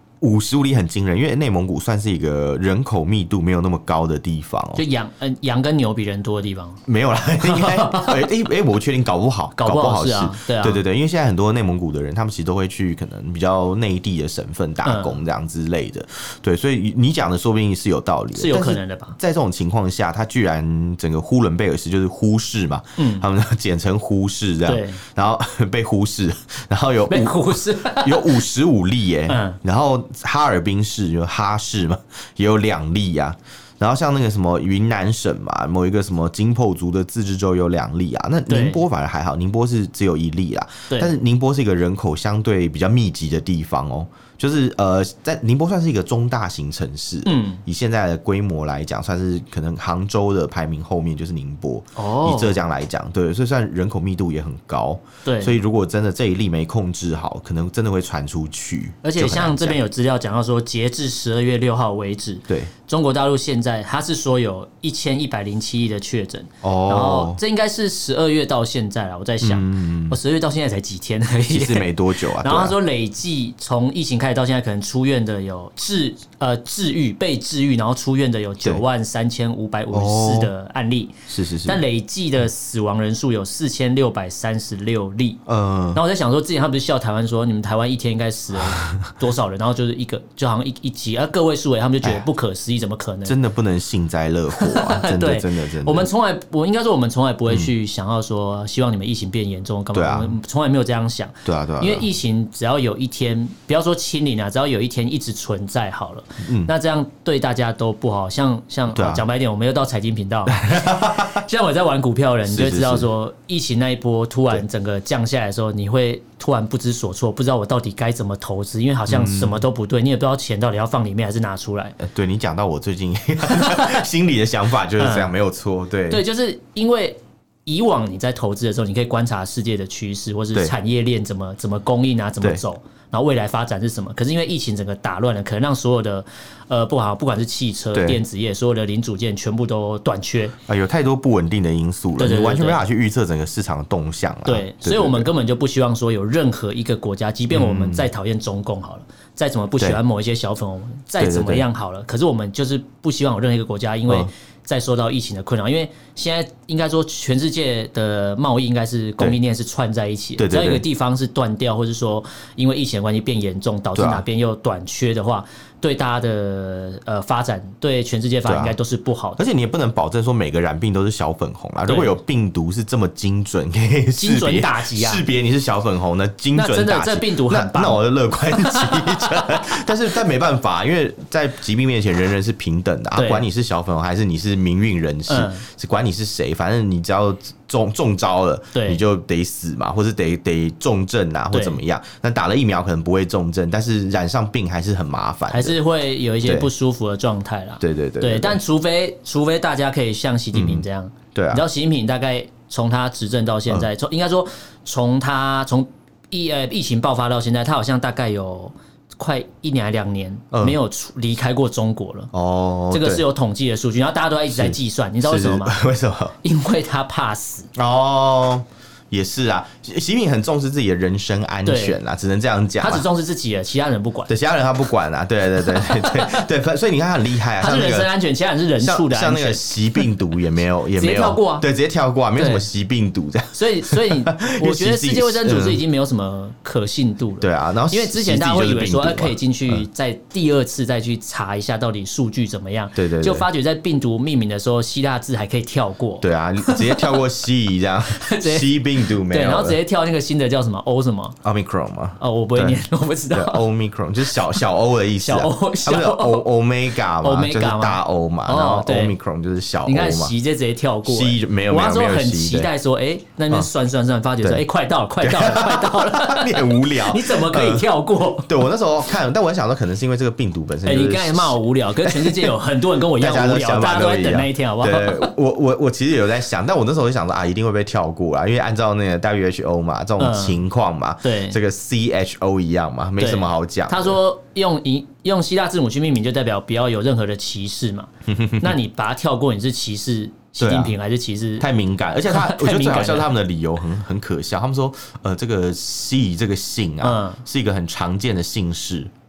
五十五例很惊人，因为内蒙古算是一个人口密度没有那么高的地方哦、就羊嗯、羊跟牛比人多的地 方，没有啦，应该哎哎哎，我不确定，搞不好，搞不不好好是啊对啊对对对，因为现在很多内蒙古的人，他们其实都会去可能比较内地的省份打嗯工这样之类的，对，所以你讲的说不定是有道理的，是有可但能的吧在这种情况下，他居然整个呼伦贝尔市就是忽视嘛，嗯，他们简称忽视这样对，然后 被忽视，然后有被五忽 视。有五十五例耶、嗯然后哈尔滨市就哈市嘛，也有两例啊。然后像那个什么云南省嘛，某一个什么金破族的自治州有两例啊，那对宁波反而还好，宁波是只有一例啦。对但是宁波是一个人口相对比较密集的地方哦，就是呃，在宁波算是一个中大型城市，嗯，以现在的规模来讲，算是可能杭州的排名后面就是宁波，哦以浙江来讲，对，所以算人口密度也很高，对，所以如果真的这一例没控制好，可能真的会传出去。而且就很难像这边讲有资料讲到说，截至十二月六号为止，对中国大陆现在它是说有一千一百零七亿的确诊，然后 哦，嗯这应该是十二月到现在了。我在想，我十二月到现在才几天而已。其实没多久啊。 然后他对啊说，累计从疫情开始到现在，可能出院的有治呃治愈被治愈，然后出院的有九万三千五百五十四哦的案例，是是是，但累计的死亡人数有四千六百三十六例。嗯然，后我在想说，之前他不是笑台湾说你们台湾一天应该死了多少人，然后就是一个就好像一一集啊个位数诶，他们就觉得不可思议，怎么可能？哎真的不能幸灾乐祸啊！真的 对，真的真的，嗯我们从来，我应该说，我们从来不会去想要说，希望你们疫情变严重干嘛？对啊我们从来没有这样想，对啊对啊，因为对啊疫情只要有一天，不要说清零啊，只要有一天一直存在好了，那这样对大家都不好。像像嗯对啊啊讲、白一点，我们又到财经频 道，像我在玩股票的人，你是就会知道是是说，疫情那一波突然整个降下来的时候，你会突然不知所措，不知道我到底该怎么投资，因为好嗯像什么都不对，你也不知道钱到底要放里面还是拿出来。呃对你讲到我最近 心里的想法就是这样，没有错，对嗯对，就是因为以往你在投资的时候，你可以观察世界的趋势，或是对产业链怎么怎么供应啊，怎么对走，然后未来发展是什么。可是因为疫情整个打乱了，可能让所有的呃不好，不管是汽车、对电子业，所有的零组件全部都短缺。啊，有太多不稳定的因素了，对对对你完全对没办法去预测整个市场的动向啊了。对，所以我们根本就不希望说有任何一个国家，即便我嗯们再讨厌中共好了，再怎么不喜欢某一些小粉红，再怎么样好了，可是我们就是不希望有任何一个国家因为嗯再受到疫情的困扰，因为现在应该说全世界的贸易应该是供应链是串在一起对的，对对只要有一个地方是断掉，或是说因为疫情的关系变严重，导致对啊哪边又短缺的话，对大家的呃发展，对全世界发展对啊应该都是不好的。而且你也不能保证说每个染病都是小粉红啦。啊如对果有病毒是这么精准，可以精准识别打击啊识别你是小粉红的精准打那真击。的这病毒很那棒那我就乐观其成。 但是但没办法，因为在疾病面前，人人是平等的啊对，管你是小粉红还是你是民运人士嗯，是管你是谁，反正你只要中中招了，对你就得死嘛，或者得得重症啊，或对怎么样。那打了疫苗可能不会重症，但是染上病还是很麻烦的，还是会有一些对不舒服的状态啦。对对对对，但除非除非大家可以像习近平这样，对啊嗯你知道习近平大概从他执政到现在，从、应该说从他从疫呃疫情爆发到现在，他好像大概有快一年还两年、嗯没有出离开过中国了。哦，这个对是有统计的数据，然后大家都在一直在计算，你知道 为什么吗？？是是为什么？因为他 怕死，哦，也是啊，习习近平很重视自己的人身安全啦，只能这样讲他啦。只重视自己了，其他人不管。对其他人他不管啊，对对对对 对对反，所以你看他很厉害啊，他像是那人身个安全，其他人是人数像的像安那个全。习病毒也没 有也没有跳过啊对，直接跳过啊，没有对什么习病毒这样。所 以，所以你我觉得世界卫生组织已经没有什么可信度了。嗯对啊，然后因为之前大家会以为说，习自己就是哎、病毒啊可以进去再第二次再去查一下到底数据怎么样。对对对就发觉在病毒命名的时候，希腊字还可以跳过。 对啊，直接跳过西这样，接西病病毒没对，有了，然后直接跳那个新的叫什么 O 什么 Omicron 嘛， 哦，我不会对念，我不知对道。 ，Omicron 就是小小 O 的意思啊，小 O- 它不是小 O Omega 嘛， Omega 就是大 O 嘛，嘛然后哦对 Omicron 就是小 O 你看嘛，席直接跳过，席欸没有我没有那时候没有很席期对嗯待说，哎，那边算算算，发觉说，对哎，快到了，快到了，快 到 了，你很无聊你。怎么可以嗯跳 过？对我那时候看，但我想说可能是因为这个病毒本身哎，就是你刚才骂我无聊，可是全世界有很多人跟我一样大家无都聊，想大法家都在一等样那一天，好不好？对，我我我其实有在想，但我那时候就想说啊，一定会被跳过啦，因为按照那个 WHO 嘛，这种嗯情况嘛，对这个 CHO 一样嘛，没对什么好讲的。他说用一用希腊字母去命名，就代表不要有任何的歧视 嘛。那你把它跳过，你是歧视习近啊平还是歧视？太敏感，而且他 太我觉得敏最感好笑，了他们的理由很很可笑。他们说，呃，这个西这个姓啊，嗯是一个很常见的姓 氏。